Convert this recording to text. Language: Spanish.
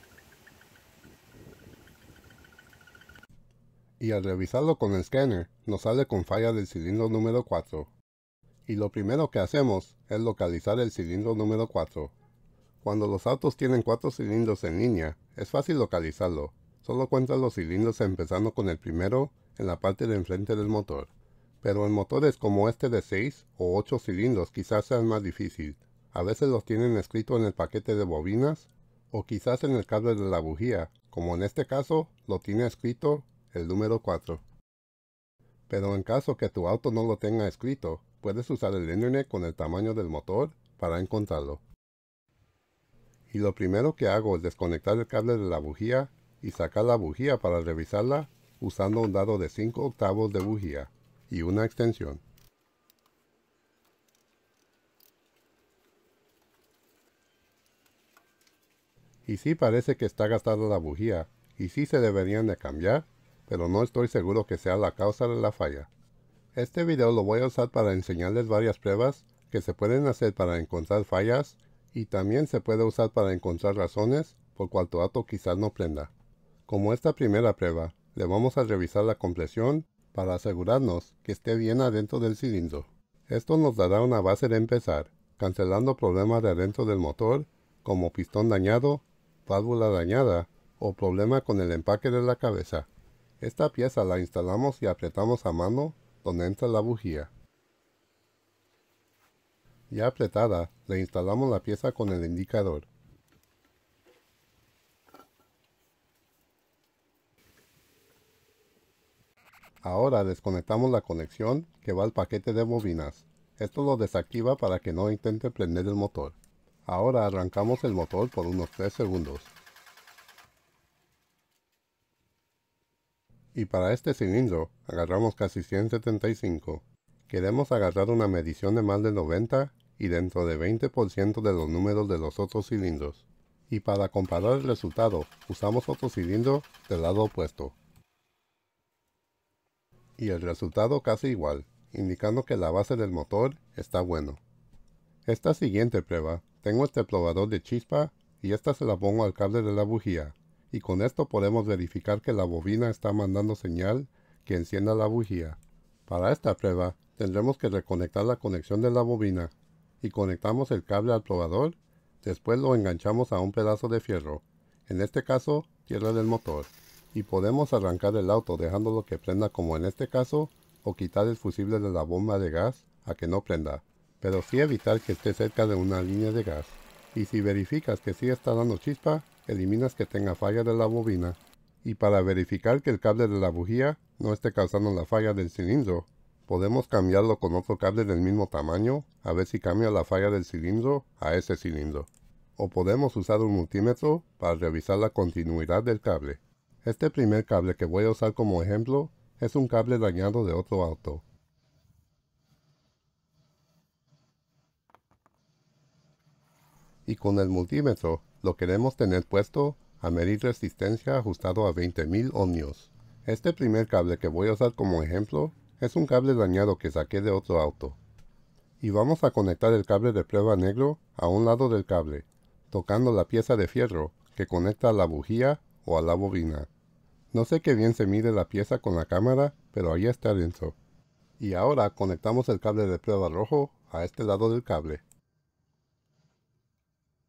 y al revisarlo con el scanner nos sale con falla del cilindro número 4. Y lo primero que hacemos es localizar el cilindro número 4. Cuando los autos tienen 4 cilindros en línea, es fácil localizarlo. Solo cuenta los cilindros empezando con el primero en la parte de enfrente del motor. Pero en motores como este de 6 o 8 cilindros quizás sea más difícil. A veces los tienen escrito en el paquete de bobinas o quizás en el cable de la bujía, como en este caso lo tiene escrito el número 4. Pero en caso que tu auto no lo tenga escrito, puedes usar el internet con el tamaño del motor para encontrarlo. Y lo primero que hago es desconectar el cable de la bujía y sacar la bujía para revisarla usando un dado de 5 octavos de bujía y una extensión. Y sí parece que está gastada la bujía, y sí se deberían de cambiar, pero no estoy seguro que sea la causa de la falla. Este video lo voy a usar para enseñarles varias pruebas que se pueden hacer para encontrar fallas y también se puede usar para encontrar razones por cual tu quizás no prenda. Como esta primera prueba, le vamos a revisar la compresión para asegurarnos que esté bien adentro del cilindro. Esto nos dará una base de empezar, cancelando problemas de adentro del motor como pistón dañado, válvula dañada o problema con el empaque de la cabeza. Esta pieza la instalamos y apretamos a mano donde entra la bujía. Ya apretada, le instalamos la pieza con el indicador. Ahora desconectamos la conexión que va al paquete de bobinas. Esto lo desactiva para que no intente prender el motor. Ahora arrancamos el motor por unos 3 segundos. Y para este cilindro agarramos casi 175. Queremos agarrar una medición de más de 90 y dentro de 20% de los números de los otros cilindros. Y para comparar el resultado usamos otro cilindro del lado opuesto. Y el resultado casi igual, indicando que la base del motor está bueno. Esta siguiente prueba, tengo este probador de chispa y esta se la pongo al cable de la bujía y con esto podemos verificar que la bobina está mandando señal que encienda la bujía. Para esta prueba tendremos que reconectar la conexión de la bobina y conectamos el cable al probador, después lo enganchamos a un pedazo de fierro, en este caso tierra del motor, y podemos arrancar el auto dejándolo que prenda como en este caso o quitar el fusible de la bomba de gas a que no prenda, pero sí evitar que esté cerca de una línea de gas. Y si verificas que sí está dando chispa, eliminas que tenga falla de la bobina. Y para verificar que el cable de la bujía no esté causando la falla del cilindro, podemos cambiarlo con otro cable del mismo tamaño a ver si cambia la falla del cilindro a ese cilindro. O podemos usar un multímetro para revisar la continuidad del cable. Este primer cable que voy a usar como ejemplo es un cable dañado de otro auto. Y con el multímetro lo queremos tener puesto a medir resistencia ajustado a 20.000 ohmios. Este primer cable que voy a usar como ejemplo es un cable dañado que saqué de otro auto. Y vamos a conectar el cable de prueba negro a un lado del cable, tocando la pieza de fierro que conecta a la bujía o a la bobina. No sé qué bien se mide la pieza con la cámara, pero ahí está dentro. Y ahora conectamos el cable de prueba rojo a este lado del cable.